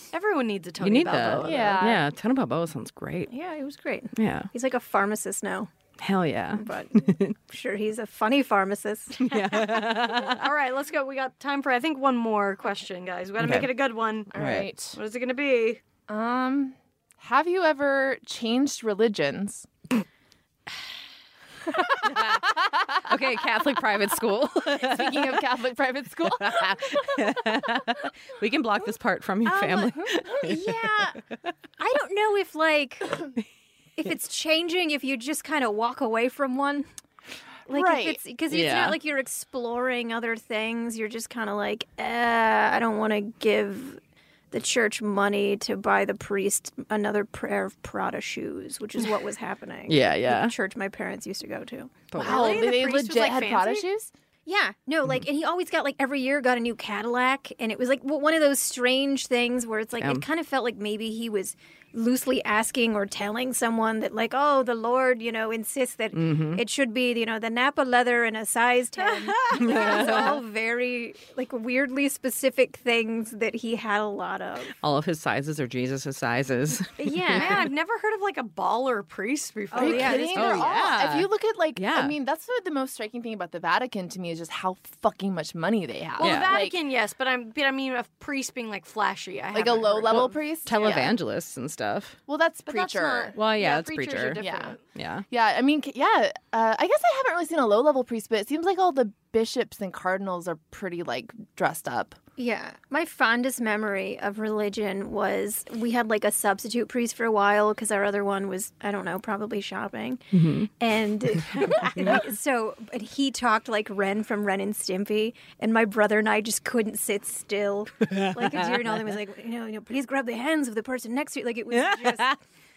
Everyone needs a Tony you need Balboa. that. though. Yeah. yeah. Tony Balboa sounds great. Yeah, it was great. Yeah, He's like a pharmacist now. hell yeah. but sure he's a funny pharmacist. All right, let's go. We got time for I think one more question, guys. We got to make it a good one. All right. What is it going to be? Um, have you ever changed religions? Okay, Catholic private school. Speaking of Catholic private school, we can block this part from your family. yeah. I don't know if like if it's changing if you just kind of walk away from one. Like Right. if it's because it's Yeah. not like you're exploring other things. You're just kind of like, uh, I don't want to give the church money to buy the priest another pair of Prada shoes, which is what was happening. Yeah, The yeah. church my parents used to go to. wow, Really? The Oh, they priest was, legit like, had Prada fancy? shoes. Yeah, no, like, and he always got like every year got a new Cadillac, and it was like well, one of those strange things where it's like it kind of felt like maybe he was loosely asking or telling someone that like, oh, the Lord, you know, insists that it should be you know the Napa leather and a size ten. like, it was all very like weirdly specific things that he had a lot of. All of his sizes are Jesus' sizes. Yeah, Man, I've never heard of like a baller priest before. Are you yeah, kidding? oh, They're all. yeah. If you look at like, Yeah. I mean, that's what the most striking thing about the Vatican to me is just how fucking much money they have. Well, the Yeah. Like- Vatican, yes, but I'm but I mean a priest being like flashy. I like a haven't low heard level of. priest, Yeah. Televangelists and stuff. Well, that's But that's preacher. not- Well, yeah, that's preachers Preacher. Are Yeah. different. Yeah. Yeah, I mean, c- yeah. Uh, I guess I haven't really seen a low level priest, but it seems like all the bishops and cardinals are pretty like dressed up. Yeah. My fondest memory of religion was we had like a substitute priest for a while because our other one was, I don't know, probably shopping. And so and he talked like Ren from Ren and Stimpy. And my brother and I just couldn't sit still. Like, during all them was like, you know, you know, please grab the hands of the person next to you. Like, it was just.